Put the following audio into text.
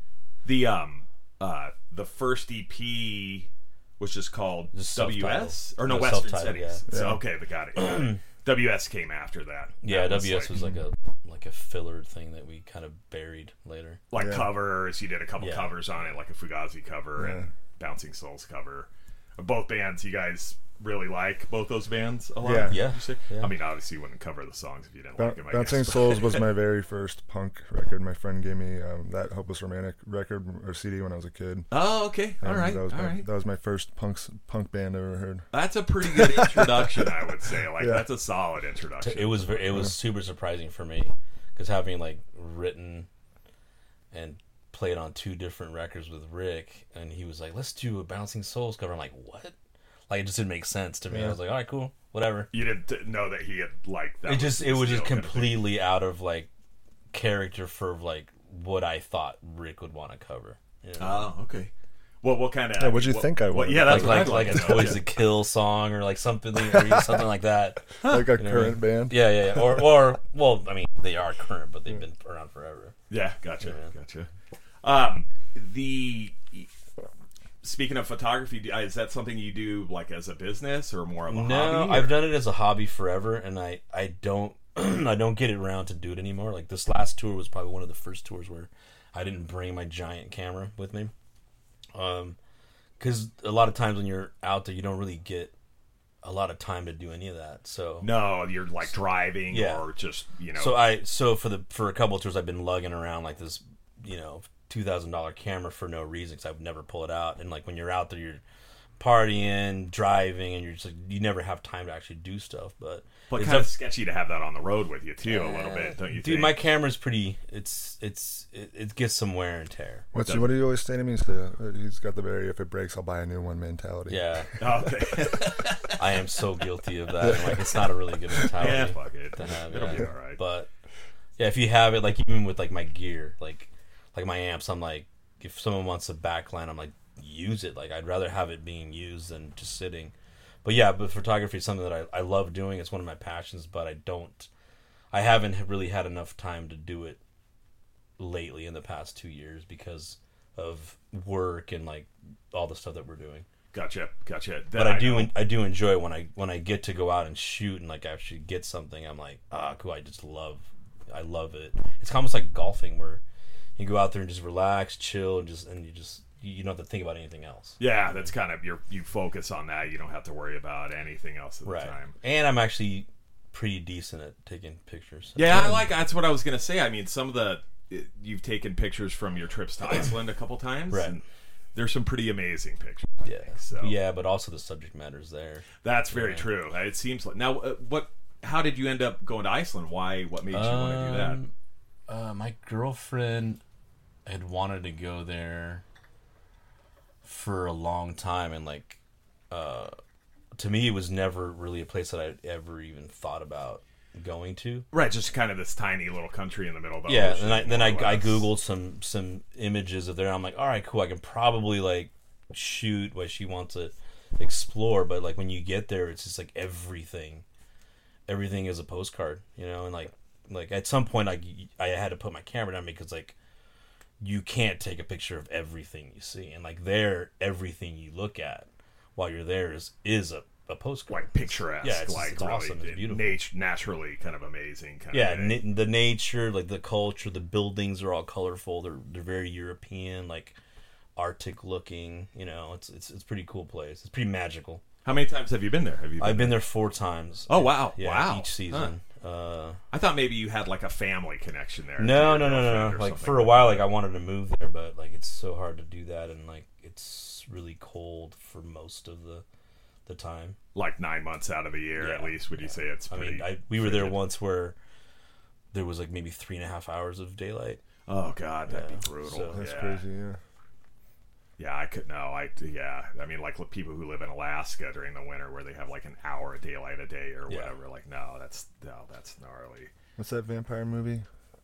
the um uh the first ep was just called Just ws or no No, western self-titled, settings yeah. so Yeah. okay the got it ws came after that Yeah, That WS was like a like a filler thing that we kind of buried later. like Yeah. covers. You did a couple Yeah. covers on it, like a Fugazi cover and Bouncing Souls cover. Both bands you guys really like both those bands a lot. Yeah. Yeah, you say? yeah. I mean, obviously you wouldn't cover the songs if you didn't Bou- like them. I Bouncing guess, Souls was my very first punk record. My friend gave me um, that Hopeless Romantic record or CD when I was a kid. Oh, okay. All And right. that was All my, right. That was my first punks punk band I ever heard. That's a pretty good introduction, I would say. Like Yeah. that's a solid introduction. It was it was super surprising for me because having like written and played on two different records with Rick, and he was like, "Let's do a Bouncing Souls cover." I'm like, "What?" Like it just didn't make sense to me. I was like, "All right, cool, whatever." You didn't know that he had like that. it just it was just deal kind of completely out of like character for like what I thought Rick would want to cover. You know? Oh, okay. Well, what kind of? Yeah, what'd you think I would? yeah, that's like what like I'd like a. Toys That Kill song or like something or something like that. like a You know what I current mean? band. Yeah, yeah, yeah. Or or well, I mean, they are current, but they've been around forever. Yeah, gotcha, Yeah. gotcha. Um, the speaking of photography, is that something you do like as a business or more of a No, hobby? I've done it as a hobby forever, and I I don't I don't get it around to do it anymore. Like this last tour was probably one of the first tours where I didn't bring my giant camera with me, um, because a lot of times when you're out there, you don't really get a lot of time to do any of that. So No, you're like driving Yeah. or just you know. So I so for the for a couple of tours I've been lugging around like this, you know, two thousand dollar camera for no reason because I would never pull it out. And like when you're out there, you're partying, driving, and you're just like you never have time to actually do stuff. But but it's kind of sketchy to have that on the road with you too, a little bit, don't you dude, think? my camera's pretty. It's it's it, it gets some wear and tear. What's what do you always say to me? He's, uh, he's got the very if it breaks, I'll buy a new one mentality. Yeah, Oh, okay. I am so guilty of that. Like it's not a really good mentality. yeah, fuck it. to have, It'll yeah. be all right. But yeah, if you have it, like even with like my gear, like like my amps, I'm like, if someone wants a backline, I'm like, use it. Like I'd rather have it being used than just sitting. But yeah, but photography is something that I, I love doing. It's one of my passions, but I don't, I haven't really had enough time to do it lately in the past two years because of work and like all the stuff that we're doing. Gotcha, gotcha. But I do I do enjoy when I when I get to go out and shoot and like actually get something. I'm like, ah, cool. I just love, I love it. It's almost like golfing where you go out there and just relax, chill, and just and you just you don't have to think about anything else. Yeah, that's kind of your you focus on that. You don't have to worry about anything else at the time. And I'm actually pretty decent at taking pictures. Yeah, I like. That's what I was gonna say. I mean, some of the you've taken pictures from your trips to Iceland a couple times, Right. And there's some pretty amazing pictures. Yeah, so. yeah, but also the subject matter's there. That's very Yeah. true. It seems like now. Uh, what? How did you end up going to Iceland? Why? What made you want to do that? Um, Uh, my girlfriend had wanted to go there for a long time, and like, uh, to me, it was never really a place that I'd ever even thought about going to. Right, just kind of this tiny little country in the middle of the yeah, ocean. and I, then I, I googled some some images of there. I'm like, all right, cool. I can probably like shoot what she wants to explore, but like when you get there, it's just like everything, everything is a postcard, you know. And like like at some point, I I had to put my camera down because like you can't take a picture of everything you see, and like there, everything you look at while you're there is is a a postcard. like picturesque. Yeah, it's- like it's really awesome. It's beautiful. nat- naturally kind of amazing. Kind yeah of na- the nature like the culture the buildings are all colorful they're they're very european like arctic looking you know it's it's it's pretty cool place it's pretty magical How many times have you been there? Have you? Been i've been there four times Oh wow! yeah wow! each season uh I thought maybe you had like a family connection there. no no no no no like for a while like i wanted to move there but like it's so hard to do that and like it's really cold for most of the the time like nine months out of the year at least. Would you say it's? i mean I, we were there once where there was like maybe three and a half hours of daylight Oh god, that'd Yeah, be brutal. so- That's yeah. crazy. Yeah. Yeah, I could no. I yeah. I mean, like people who live in Alaska during the winter, where they have like an hour of daylight a day or Yeah. whatever. Like, no, that's no, that's gnarly. What's that vampire movie?